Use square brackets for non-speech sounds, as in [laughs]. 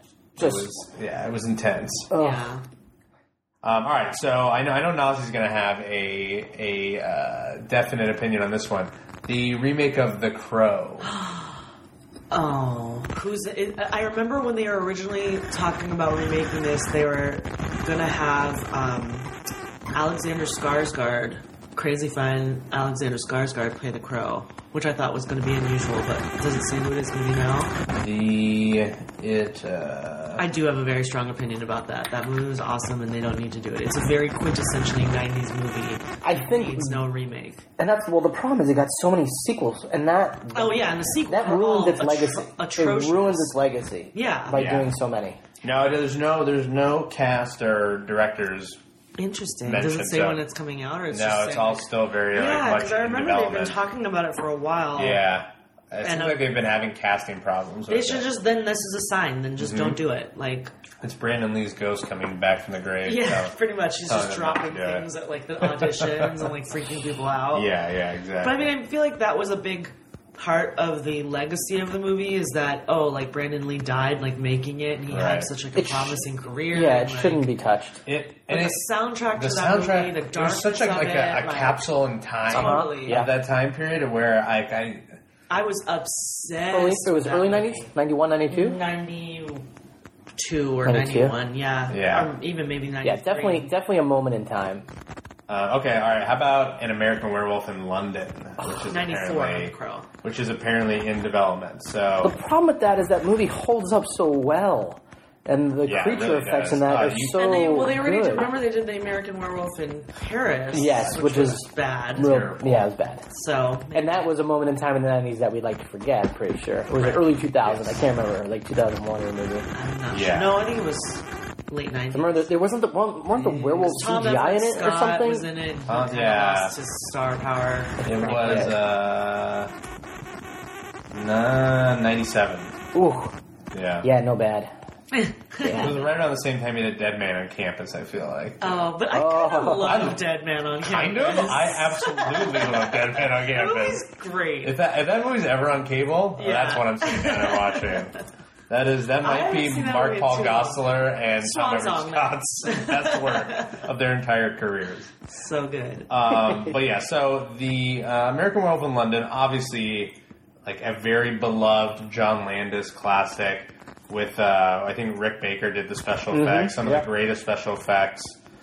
Just. it was yeah, it was intense. ugh. Yeah. Um, all right, so I know I know Nazi's going to have a a uh, definite opinion on this one. The remake of The Crow. Oh, who's? It, I remember when they were originally talking about remaking this, they were gonna have um, Alexander Skarsgård, crazy fine Alexander Skarsgård, play the crow, which I thought was gonna be unusual, but it doesn't seem what it's gonna be now. The it uh, I do have a very strong opinion about that. That movie was awesome, and they don't need to do it. It's a very quintessentially '90s movie. I think, Needs no remake. and that's well. The problem is it got so many sequels, and that Oh yeah, and the sequel that were all ruins its atro- legacy. Atrocious. It ruins its legacy. Yeah. by Yeah. doing so many. no, there's no there's no cast or directors. Interesting. Does it mentioned, say so- when it's coming out, or it's No, just it's saying- all still very Yeah, like because much I in remember they've been development. talking about it for a while. yeah, it seems uh, like they've been having casting problems. They with should it. just then this is a sign, then just Mm-hmm. don't do it. Like It's Brandon Lee's ghost coming back from the grave. Yeah, so- [laughs] pretty much. He's Tell just them not to dropping do it. things at like the auditions and like freaking people out. yeah, yeah, exactly. But I mean I feel like that was a big part of the legacy of the movie is that oh like Brandon Lee died like making it and he had Right. such like, a It sh- promising career. Yeah, it and, like, shouldn't be touched. it but and the it's soundtrack the to that soundtrack. movie, the it was darkness such like, of like it, a, a like, capsule in time Uh-huh, of yeah. that time period where I, I I was obsessed. Early, it with was that early movie. 90s, 91, 92? 92 or 92? 91, yeah. Yeah. Or even maybe 93. Yeah, definitely, definitely a moment in time. Uh, okay, all right. How about an American Werewolf in London, which Oh, is 94 on The apparently Crow. which is apparently in development. The So problem with that is that movie holds up so well, and the Yeah, it creature really effects does. in that Uh, are you- so And they well, they already good. did, remember they did the American Werewolf in Paris. Yes, which was is bad. Real- terrible. yeah, it was bad. So And that was a moment in time in the nineties that we'd like to forget. I'm Pretty sure, or was it early two thousand? I can't remember, like two thousand one or maybe. I I'm not Yeah. sure. No, I think it was late nineties. remember there, there wasn't the weren't weren't the Mm, werewolf Tom CGI in Everett it Scott or something. was in it. He Oh, kinda yeah. lost his star power. it was uh, nah, 97. Ooh, Yeah. yeah, no bad. It was [laughs] Yeah. right around the same time you did Dead Man on Campus. I feel like. [laughs] Oh, but I kind Oh. of love Dead Man on Kind Campus. of. I absolutely love Dead [laughs] Man That on Campus. movie's great. If that if that movie's ever on cable, Yeah. that's what I'm sitting down and [laughs] watching. That is that I might haven't be seen that Mark movie Paul too. Gosselaar and Swan Tom Everett Song, Scott's [laughs] best work of their entire careers. so good. Um, [laughs] but yeah, so the uh, American Werewolf in London, obviously, like a very beloved John Landis classic. With uh, I think Rick Baker did the special effects, some of Mm-hmm. yeah. the greatest special effects.